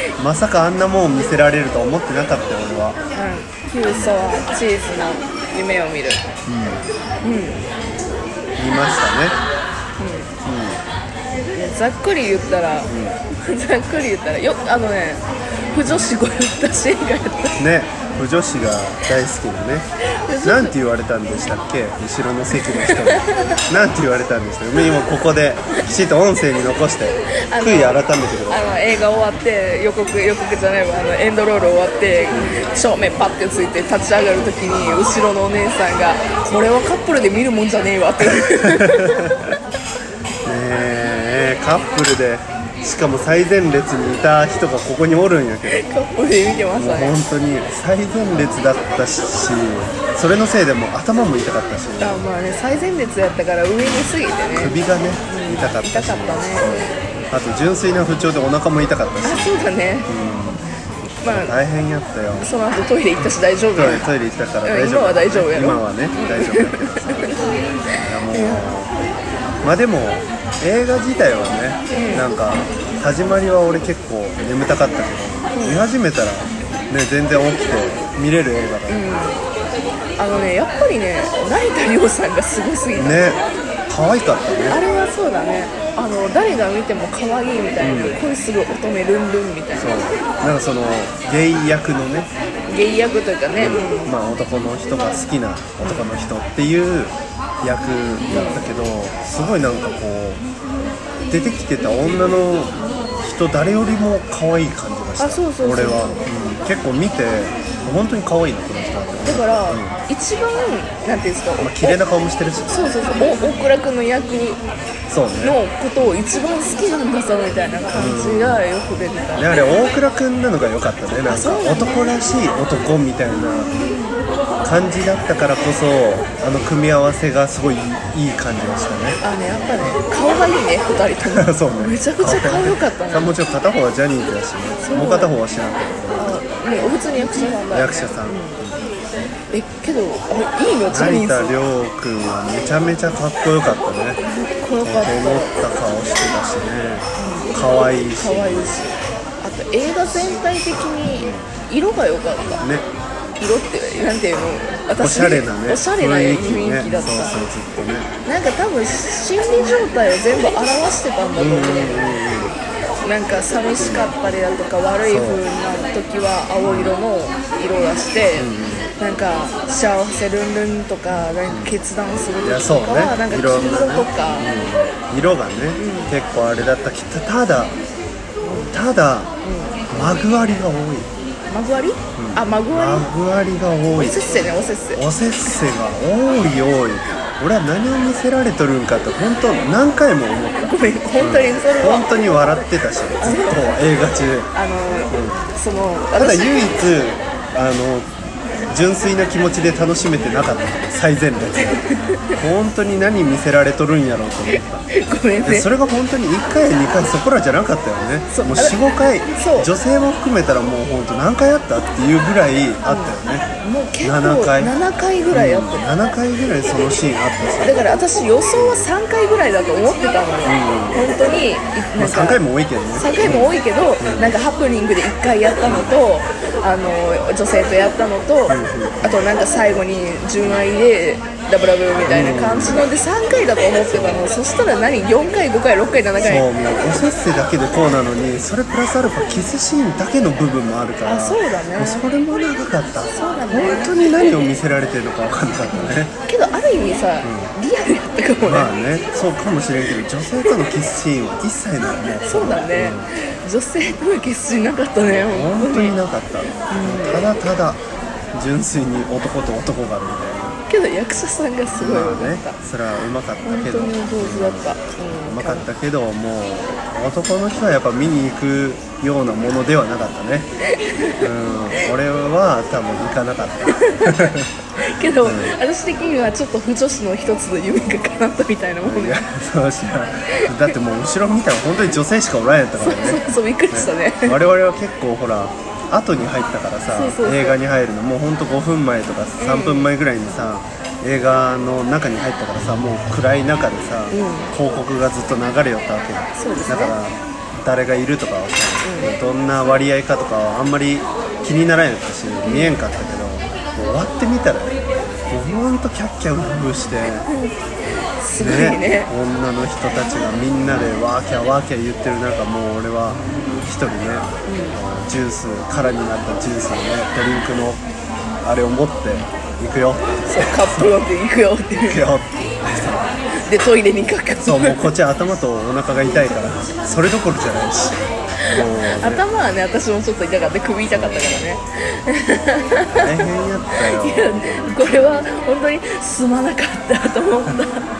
まさかあんなもん見せられると思ってなかったよ俺はキュウソはチーズの夢を見る見ましたねいやざっくり言ったら、ざっくり言ったらよあのね不女子語言ったシーンがやったね不女子が大好きなね不女子なんて言われたんでしたっけ後ろの席の人になんて言われたんでしたっけ今ここできちっと音声に残してあの悔い改めてくださいあの映画終わって予告予告じゃないわあのエンドロール終わって正面パッてついて立ち上がるときに後ろのお姉さんが「これはカップルで見るもんじゃねえわ」ってねえカップルでしかも最前列にいた人がここにおるんやけカップルで見てましどもうた本ね当に最前列だったしそれのせいでもう頭も痛かったしあまあね最前列やったから上に過ぎてね首がね痛かったし痛かったねあと純粋な不調でお腹も痛かったしあそうだねまあ大変やったよその後トイレ行ったし大丈夫トイやレトイレ行ったからうん大丈今夫は大丈夫やろ今はね大丈夫やけどさいやもうまあでも映画自体はねなんか始まりは俺結構眠たかったけど見始めたらね全然起きて見れる映画だねあのねやっぱりね成田凌さんがすごすぎた可愛かったねあれはそうだねあの誰が見ても可愛いみたいな、恋する乙女ルンルンみたいそうななんかそのゲイ役のねゲイ役というかね、うんまあ、男の人が好きな男の人っていう役だったけどすごいなんかこう出てきてた女の人誰よりも可愛い感じがしたあそうそうそう俺は、うん結構見て本当に可愛いなこの人はってだから、うん一番なんていうんですか、まあ、綺麗な顔もしてるしおそうそうそうお大倉君の役そうねのことを一番好きなんだぞみたいな感じがよく出てた、ねあれ大倉君なのが良かったねなんか男らしい男みたいな感じだったからこそあの組み合わせがすごいいいいい感じがしたねあねやっぱね顔がいいね二人とも そうねめちゃくちゃ可愛かったねもちろん片方はジャニーズだしねもう片方は知らんけあね普通に役者さんだどよね役者さんえけどあれいいのジャニ成ーズ田凌君はめちゃめちゃかっこよかったねこよ整かっったた顔してたしね可愛いし可愛いしあと映画全体的に色が良かったね色ってなんていうの私おしゃれなねおしゃれな雰雰囲気ね囲気だった、そうそうずっとねなんか多分心理状態を全部表してたんだと思うなんか寂しかったりだとか悪い風な時は青色の色がして、なんか幸せルンルンとかなんか決断するいや時そうとねかはなんか黄色いろんなねとか、色がね結構あれだったきたただただマグワリが多いマグワリ、あマグマワグワリが多リいおせっせねおせっせおせっせが多い多い俺は何を見せられとるんかって本当何回も思ったごめん本当にそれは、本当に笑ってたしずっと映画中あの、そのただ私唯一あの純粋な気持ちで楽しめてなかった最前列本当に何見せられとるんやろうと思っごめんたでねそれが本当に1回2回そこらじゃなかったよねそうもうあれ45回そう女性も含めたらもう本当何回あったっていうぐらいあったよねもう結構7回7回ぐらいやって7回ぐらいそのシーンあったしだから私予想は3回ぐらいだと思ってたのよ、本当にまあ、3回も多いいけどね3回も多いけど、なんかハプニングで1回やったのとあの女性とやったのと、あとなんか最後に純愛でダブラブみたいな感じので3回だと思ってたのそしたら何4回5回6回7そう回もうおせっせだけでこうなのにそれプラスアルファキスシーンだけの部分もあるからあそうだねもうそれも長かったそうだね本当に何を見せられてるのか分かんなかった ねけどある意味さ、リアルやったかもね、まあねそうかもしれんけど女性とのキスシーンは一切ないねそうだね、女性との決心なかったね本本当当にになかった、ただただ純粋に男と男がみけど役者さんがすごい良かったいなまあねた、それはうまかったけ本ど当うにお上手だった、うんまかったけどもう男の人はやっぱ見に行くようなものではなかったねうん俺は多分行かなかったけど、私的にはちょっと不女子の一つの夢が叶ったみたいなもんいで、やそうしなだってもう後ろ見たら本当に女性しかおらんやったからねそうそうびっくりしたね、我々は結構ほら後に入ったからさそうそうそう映画に入るのもうほんと5分前とか3分前ぐらいにさ、映画の中に入ったからさもう暗い中でさ、広告がずっと流れよったわけよそうですだねから誰がいるとかはさ、どんな割合かとかはあんまり気にならんやったし、見えんかったけど終わってみたらもうほんとキャッキャウフフして。すごいね女の人たちがみんなでワーキャーワーキャー言ってる中もう俺は一人ね、ジュース空になったジュースのねドリンクのあれを持って行くよそうカップロック行くよって行くよでトイレに行くそうもうこっちは頭とお腹が痛いからそれどころじゃないしもうね頭はね私もちょっと痛かった首痛かった からね大変やったよいやこれは本当にすまなかったと思った